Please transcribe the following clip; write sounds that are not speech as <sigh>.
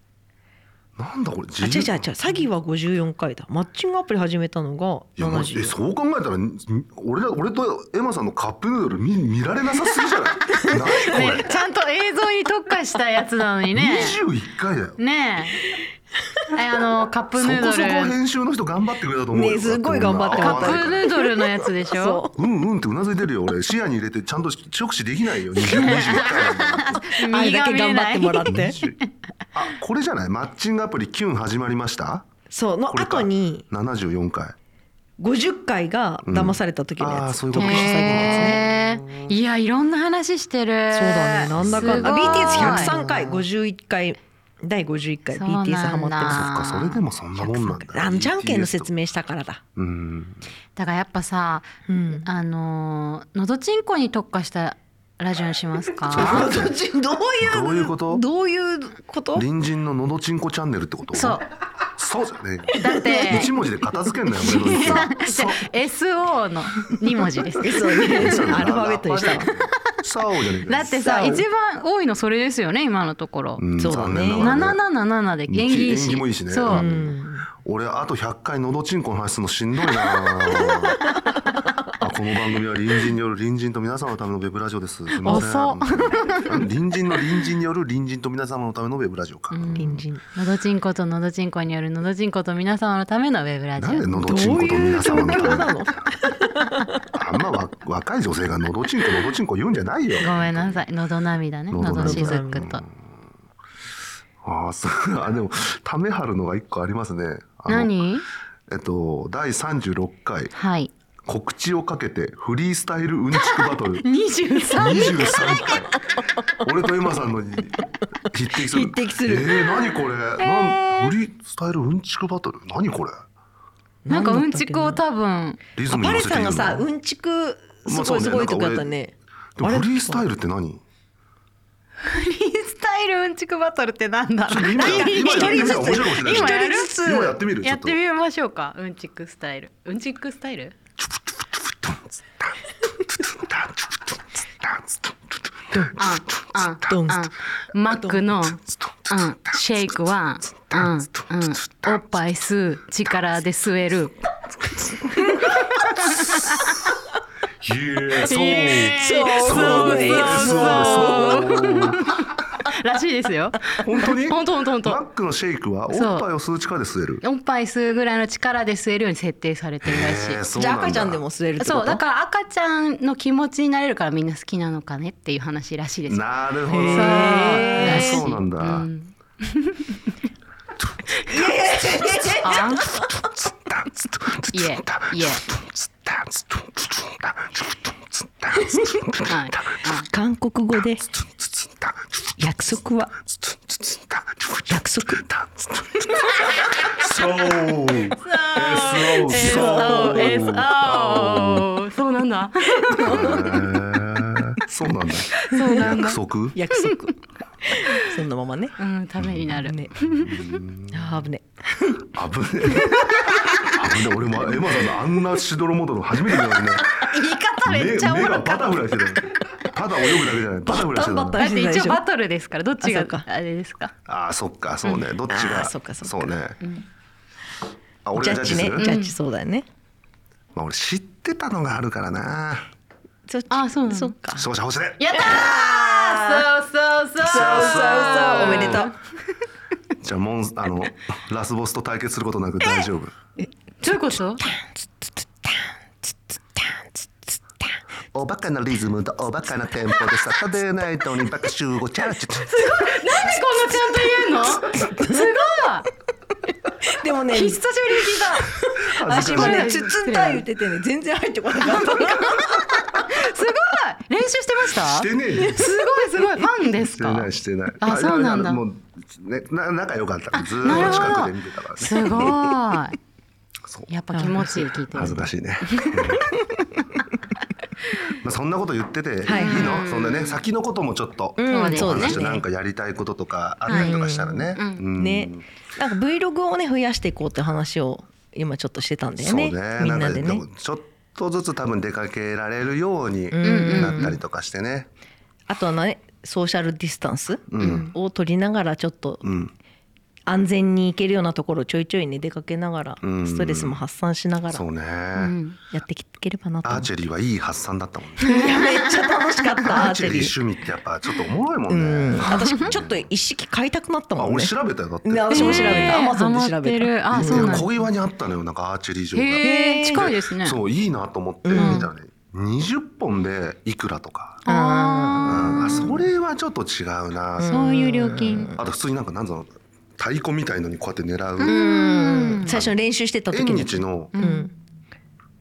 なんだこれあ違う自違う違う由詐欺は54回だマッチングアプリ始めたのがいやマジえ74そう考えたらん俺ら俺とエマさんのカップヌードル見見られなさすぎじゃない何こねれちゃんと映像に特化したやつなのにね21回だよねええあのカップそヌードこそルこ編集の人頑張ってくれたと思うよねすごい頑張ってくれたカップヌードルのやつでしょそうんうんってうなずいてるよ俺視野に入れてちゃんと直視できないよ2021回なんだからうあれだけ頑張ってもらってあこれじゃないマッチングアプリキュン始まりましたそうのこれか後に74回50回が騙された時のあやあつ、そういうこ見とれかないへえいやいろんな話してるそうだねなんだかんだすごい BTS103 回51回第51回そうなんだ BTS ハマってますそっかそれでもそんなもんなんだあのじゃんけんの説明明したからだ。うんだからやっぱさ、うんあのーのどちんこに特化したラジオにしますあかどっちどういうどういうことどういうこと？隣人ののどちんこチャンネルってことそうそうじゃねえよだって一文字で片付けんなよ俺の意見 <laughs> じゃあ SO の二文字です <laughs> そうねアルファベットにしたわ。サオじゃねえかだってさそう一番多いのそれですよね今のところ、うんそうだね残念ながらね777で縁起いいし縁起もいいしねそうう、うん俺あと100回のどちんこの話するのしんどい <laughs> なあこの番組は隣人による隣人と皆様のためのウェブラジオですすいません遅っ隣人の隣人による隣人と皆様のためのウェブラジオか、うん隣人のどちんことのどちんこによるのどちんこと皆様のためのウェブラジなんでオのどどうちんこという皆状様のため況のなのあんまわ若い女性がのどちんこのどちんこ言うんじゃないよごめんなさいのど涙ねのどの涙どしずくとあーそう <laughs> あでもためはるのが一個ありますねあの何えっと第36回はい告知をかけてフリースタイルうんちくバトル23 23回俺とエマさんのに匹敵する匹敵するえー、何これ、えなんフリースタイルうんちくバトル何これなんかうんちくを多分リズあムに乗パレせてさん言うがのさうんちくすまあそうごいねすごいとこだったね,、でもあれフリースタイルって何フリースタイルうんちくバトルってなんだちょっと今 <laughs> や今やってみたら面白いかもしれない今やる今やってみるちょやっっとてみましょうかうんちくスタイルうんちくスタイルあんあんドンあんマックのうんシェイクはうんうんおっぱい吸う力で吸えるへえそうそそううそうそうらしいですよ本当にほんとほんとほんマとックのシェイクはおっぱいを吸う力で吸えるおっぱい吸うぐらいの力で吸えるように設定されてるらしいへーそうじなゃあんだ赤ちゃんでも吸えるってことそうだから赤ちゃんの気持ちになれるからみんな好きなのかねっていう話らしいですよなるほどへーそうなんだ、うんあいえいえはい韓国語で約束は約束そう SOS あーそう <laughs> なんだそうなんだ。約束。約 <laughs> 束そのままねうんためになるねあー危危ねえ。ね危ねえ。俺もエマさんのあんなしどろもどろ初めてだよね。言い方目目がバタフライしてる。ただ泳ぐだけじゃない。バタフライしてるバタバタだって一応バトルですからどっちあそがうかあれですかああ、そっか、そうね。どっちあが。ーそっかそっかうね。あ、俺ジがャジャッッジジねする。ジャッジそうだよねまあ俺知ってたのがあるからな。そっちあそうなのそっか勝者星で。やったーそうそうそうそそううそうおめでとうじゃあモンあのラスボスと対決することなく大丈夫。どういうことおバカなリズムとおバカなテンポでサタデーナイトにバカ集合チャーチ。なんでこんなちゃんと言うのすごいでもね久しぶりに聞いた恥ず私もかしいねつつんた言っててね全然入ってこなかったすごい練習してましたしてねえよ。すごいすごいファンでしすてかないしてない。あそうなんだもうねな仲良かった。ずーっなると近ほくどで見てたからね。すごいそうやっぱ気持ちいい聞いてる恥ずかしいね。 <laughs> まあそんなこと言ってていいの？はいそんなね先のこともちょっと。うんおそう話だでなんかやりたいこととかあったりとかしたらね。うんううんね、なんか Vlog をね増やしていこうって話を今ちょっとしてたんだそようねね。みなんんなかででねもちょっとずつ多分出かけられるようにんなったりとかしてね。あとはねソーシャルディスタンスうんを取りながらちょっとうん。安全に行けるようなところをちょいちょいね出かけながらうんストレスも発散しながらそうね。うんやっていければなとア思ーってチェリーはいい発散だったもんね。いやめっちゃ楽しかったアアーーチェチェリリーー趣味ってやっぱちょっとおもろいもうんね。ん私ちょっと意識変えたくなったあ、もん俺ね調べたよだって。ね私も調べたへー Amazon で調べたハマってるあいそうやなんだ小岩にあったのよなんかアーチェリー場が。へへーえ近いですねそういいなと思って見たらね、20本でいくらとか、うんああそれはちょっと違うな、ーそういう料金あと普通になんかなんだろう太鼓みたいのにこうやって狙う、うん最初に練習してた時縁に日の,、うん